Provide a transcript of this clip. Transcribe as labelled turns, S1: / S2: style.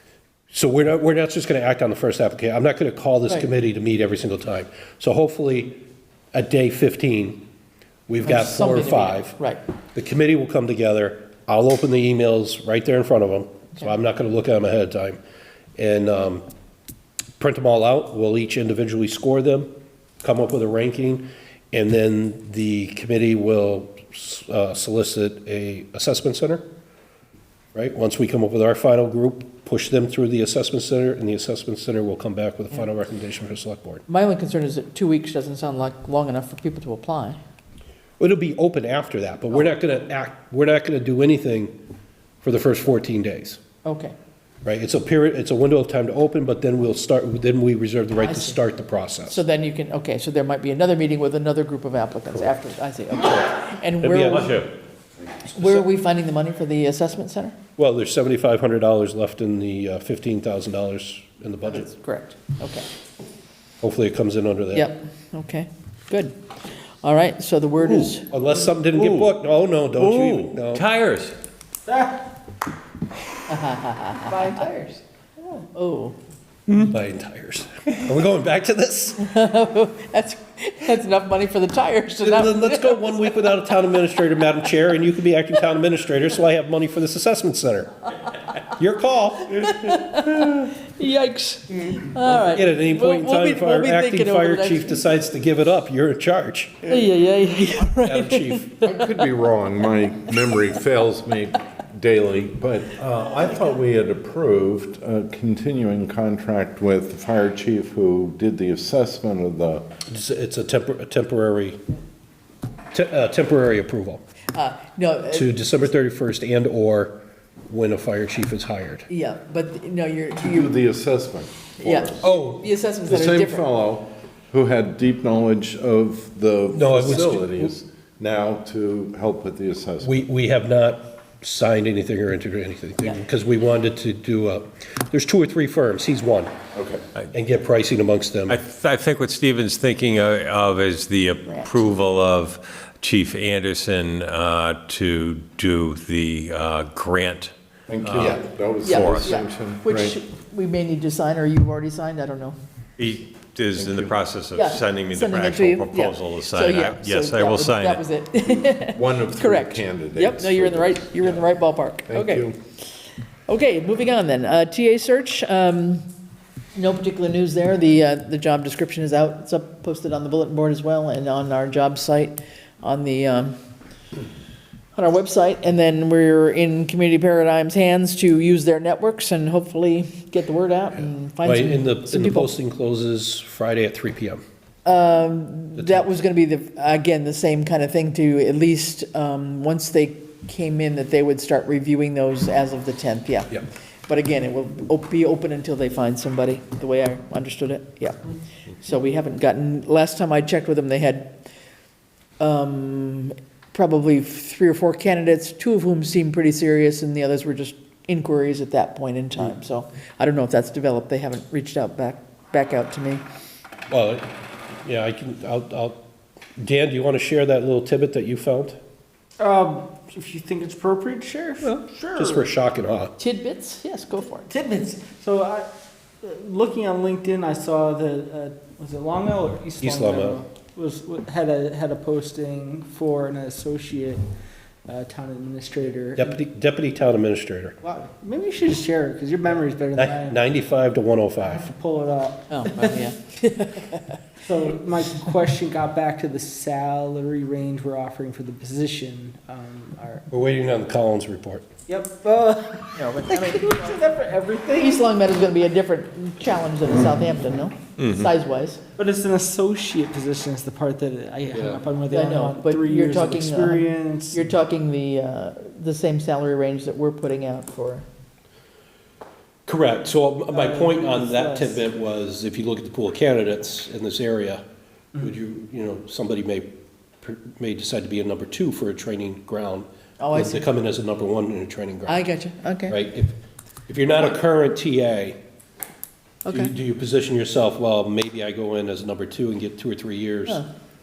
S1: So we're not, we're not just going to act on the first application. I'm not going to call this
S2: Right.
S1: committee to meet every single time. So hopefully, at day 15, we've got
S2: There's
S1: four or
S2: something to read.
S1: five.
S2: Right.
S1: The committee will come together. I'll open the emails right there in front of them, so I'm not going to look at them ahead of time. And um, print them all out. We'll each individually score them, come up with a ranking, and then the committee will uh, solicit a assessment center right? Once we come up with our final group, push them through the assessment center, and the assessment center will come back with a final recommendation for the select board.
S2: My only concern is that two weeks doesn't sound like long enough for people to apply.
S1: It'll be open after that, but we're not gonna act, we're not gonna do anything for the first fourteen days,
S2: Okay,
S1: right? It's a period, it's a window of time to open, but then we'll start, then we reserve the right
S2: I
S1: to
S2: see.
S1: start the process.
S2: so then you can, okay, so there might be another meeting with another group of applicants after, I see, okay. And
S1: It'd be
S2: where,
S1: a-
S2: where are we finding the money for the assessment center?
S1: Well, there's seventy-five hundred dollars left in the uh, fifteen thousand dollars in the budget.
S2: That's Correct, okay.
S1: Hopefully it comes in under that.
S2: Yep, okay, good. All right, so the word is,
S1: Unless something didn't get
S3: Ooh.
S1: booked. Oh, no, don't you, even- no.
S3: Ooh, tires.
S4: Buying tires.
S2: oh,
S1: Buying tires. Are we going back to this?
S2: oh, that's, that's enough money for the tires to
S1: Then
S2: not,
S1: let's go one week without a town administrator, Madam Chair, and you can be acting town administrator, so I have money for this assessment center. Your call.
S2: yikes. All
S1: Yet
S2: right.
S1: Mm-hmm. at any point in
S2: We'll- we'll
S1: time,
S2: be-
S1: if
S2: we'll
S1: our
S2: be
S1: acting
S2: thinking over the
S1: fire
S2: next-
S1: chief decides to give it up, you're in charge,
S2: Yeah, yeah, yeah, yeah,
S1: Madam Chief.
S3: I could be wrong, my memory fails me daily, but uh, I thought we had approved a continuing contract with the fire chief who did the assessment of the,
S1: It's it's a tempor- a temporary, te- uh, temporary approval
S2: Uh, No,
S1: to December 31st and/or when a fire chief is hired.
S2: Yeah, but, no, you're,
S3: do
S2: you,
S3: the assessment for
S2: yeah.
S3: us.
S1: Oh.
S2: The assessments
S3: The
S2: that are
S3: same
S2: different.
S3: fellow who had deep knowledge of the
S1: No, it was-
S3: facilities now to help with the assessment.
S1: We, we have not signed anything or entered anything,
S2: Yeah.
S1: because we wanted to do, a- there's two or three firms, he's one,
S3: Okay.
S1: and get pricing amongst them.
S5: I, th- I think what Stephen's thinking o- of is the approval of Chief Anderson uh, to do the uh, grant.
S3: Thank you. That was
S2: Yeah,
S3: the
S2: yeah,
S3: assumption.
S2: Which
S3: Right.
S2: we may need to sign, or you've already signed, I don't know.
S5: He is in the process of
S2: Yeah,
S5: sending me the
S2: sending it to
S5: actual
S2: you, yeah.
S5: proposal to
S2: So,
S5: sign.
S2: yeah,
S5: I-
S2: so
S5: Yes, I
S2: that
S5: will
S2: was-
S5: sign
S2: That
S5: it.
S2: was it,
S3: One of three
S2: correct.
S3: candidates.
S2: Yep, no, you're in the
S3: for
S2: right, you're in the right ballpark,
S3: Thank
S2: okay.
S3: you.
S2: Okay, moving on then, Uh, TA search, um, no particular news there, the, uh, the job description is out, it's up, posted on the bulletin board as well, and on our job site, on the, um, on our website, and then we're in Community Paradigm's hands to use their networks and hopefully get the word out and find
S1: Right, and the,
S2: some, some
S1: and the
S2: people.
S1: posting closes Friday at three PM.
S2: That was gonna be the, again, the same kind of thing to, at least, um, once they came in, that they would start reviewing those as of the tenth, yeah.
S1: Yep.
S2: But again, it will op- be open until they find somebody, the way I understood it, yeah. So we haven't gotten, last time I checked with them, they had, um, probably three or four candidates, two of whom seemed pretty serious, and the others were just inquiries at that point in time, so I don't know if that's developed, they haven't reached out back, back out to me.
S1: Well, yeah, I can, I'll, I'll, Dan, do you want to share that little tidbit that you found?
S4: Um, if you think it's appropriate, Sheriff, sure.
S1: Just for shock and awe.
S2: Tidbits, yes, go for it.
S4: Tidbits. So I, uh, looking on LinkedIn, I saw the, uh, was it Long Meadow or East Long
S1: East Long
S4: Meadow?
S1: Meadow.
S4: Was, wa- had a, had a posting for an associate, uh, town administrator.
S1: Deputy, deputy town administrator,
S4: Wow, maybe you should just share it, because your memory's better than
S1: Ni-
S4: mine.
S1: ninety-five to one oh
S4: I have
S1: five.
S4: to pull it up.
S2: Oh, right, yeah.
S4: So my question got back to the salary range we're offering for the position, um, our,
S1: We're waiting on the Collins report.
S4: yep, uh, I think we do that for everything.
S2: East Long Meadow's gonna be a different challenge than Southampton, no? Size-wise.
S4: But it's an associate position is the part that I hung up on where they
S2: I
S4: only
S2: know,
S4: want
S2: but
S4: three
S2: you're
S4: years
S2: talking,
S4: of
S2: uh,
S4: experience.
S2: You're talking the, uh, the same salary range that we're putting out for.
S1: Correct, so my
S4: Uh,
S1: point on that
S4: yes.
S1: tidbit was, if you look at the pool of candidates in this area, would you, you know, somebody may, per- may decide to be a number two for a training ground.
S2: Oh, I
S1: They come in as a number one in a training ground.
S2: I got you, okay,
S1: right? If, if you're not a current TA, do you,
S2: okay.
S1: do you position yourself, well, maybe I go in as number two and get two or three years
S2: Huh.